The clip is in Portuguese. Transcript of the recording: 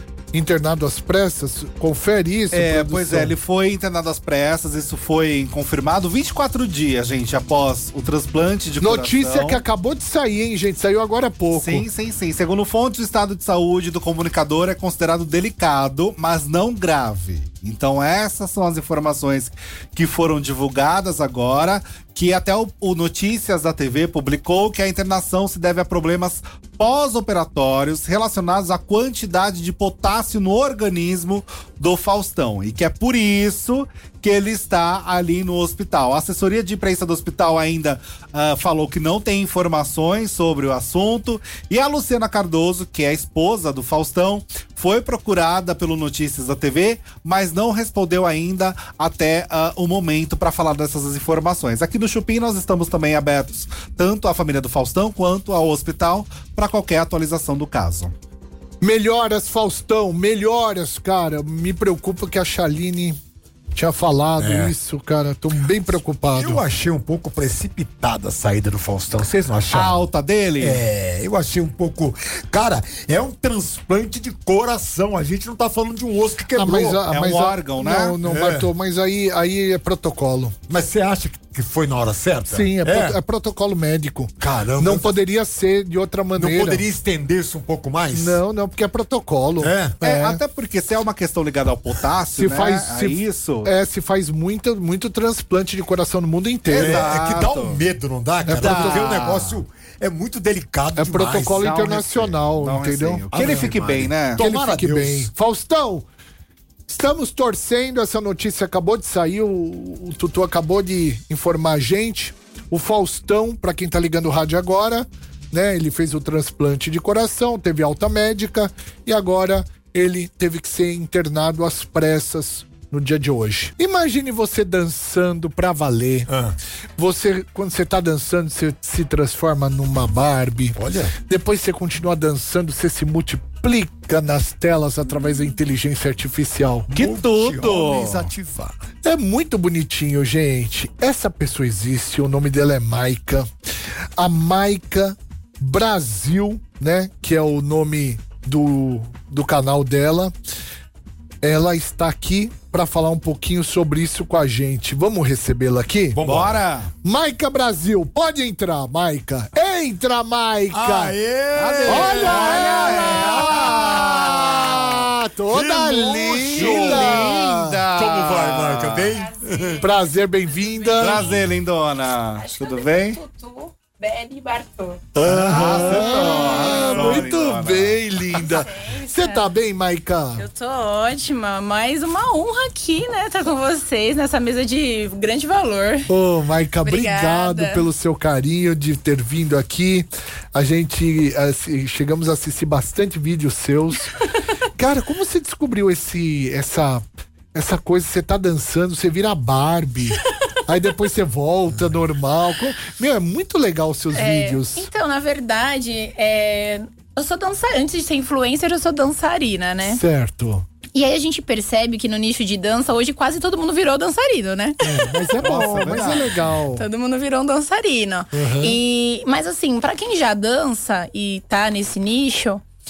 internado às pressas. Confere isso, É, produção. pois é, ele foi internado às pressas, isso foi confirmado 24 dias, gente, após o transplante de Notícia coração. que acabou de sair, hein, gente? Saiu agora há pouco. Sim, sim, sim. Segundo fontes do estado de saúde do comunicador, é considerado delicado, mas não grave. Então, essas são as informações que foram divulgadas agora, que até o, o Notícias da TV publicou que a internação se deve a problemas pós-operatórios relacionados à quantidade de potássio no organismo do Faustão. E que é por isso que ele está ali no hospital. A assessoria de imprensa do hospital ainda ah, falou que não tem informações sobre o assunto. E a Luciana Cardoso, que é a esposa do Faustão, foi procurada pelo Notícias da TV, mas não respondeu ainda até ah, o momento para falar dessas informações. Aqui no Chupim nós estamos também abertos tanto à família do Faustão quanto ao hospital para qualquer atualização do caso. Melhoras, Faustão, melhoras, cara. Me preocupa que a Chaline tinha falado É. isso, cara. Tô bem preocupado. Eu achei um pouco precipitada a saída do Faustão. Vocês não A acharam? alta dele? É, eu achei um pouco. Cara, é um transplante de coração. A gente não tá falando de um osso que Ah, quebrou. mas, a- é um órgão, né? Não, não, É. Bartô, mas aí, aí é protocolo. você acha que- que foi na hora certa? Sim, é, pro- é protocolo médico. Caramba. Não poderia ser de outra Então Não maneira. poderia estender-se um pouco mais? Não, não, porque é protocolo. É? É, até porque se é uma questão ligada ao potássio, Se né? faz a se, isso. É, se faz muito, muito transplante de coração no mundo inteiro. É, É, é que dá Exato. um medo, não dá, cara? dá. Porque o negócio é muito delicado demais. protocolo dá um internacional, receio, dá um entendeu? receio. Que ele Ave fique Maria. bem, né? Que ele Tomara fique Deus. bem. Faustão, Estamos torcendo, essa notícia acabou de sair, o, o Tutu acabou de informar a gente. O Faustão, para quem tá ligando o rádio agora, né? Ele fez o transplante de coração, teve alta médica e agora ele teve que ser internado às pressas no dia de hoje. Imagine você dançando pra valer. Ah. Você, quando você tá dançando, você se transforma numa Barbie. Olha. Depois você continua dançando, você se multiplica nas telas através da inteligência artificial. Que tudo! Multi-homens ativar. É muito bonitinho, gente. Essa pessoa existe, o nome dela é Maica. A Maica Brasil, né? Que é o nome do, do canal dela. Ela está aqui para falar um pouquinho sobre isso com a gente. Vamos recebê-la aqui? Bora! Maica Brasil, pode entrar, Maica. Entra, Maica! Aê! Olha ela! Toda Que luxo! linda! Como vai, Marca? Bem? Prazer, bem-vinda. Prazer, lindona. Tudo bem? Tutu, Beli Bartô. Ah, Acertou. muito Lindona. bem, linda. Você tá bem, Maica? Eu tô ótima, mais uma honra aqui, né, estar com vocês nessa mesa de grande valor. Ô, Maica, obrigado Obrigada. pelo seu carinho de ter vindo aqui. A gente assim, chegamos a assistir bastante vídeos seus. Cara, como você descobriu esse essa essa coisa? Você tá dançando, você vira Barbie. Aí depois você volta normal. Co- Meu, é muito legal os seus É, vídeos. Então, na verdade, é, eu sou dançarina. Antes de ser influencer, eu sou dançarina, né? Certo. E aí a gente percebe que no nicho de dança, hoje quase todo mundo virou dançarino, né? É, mas é bom, Nossa, é mas é verdade. legal. Todo mundo virou um dançarino. Uhum. E, mas assim, pra quem já dança e tá nesse nicho,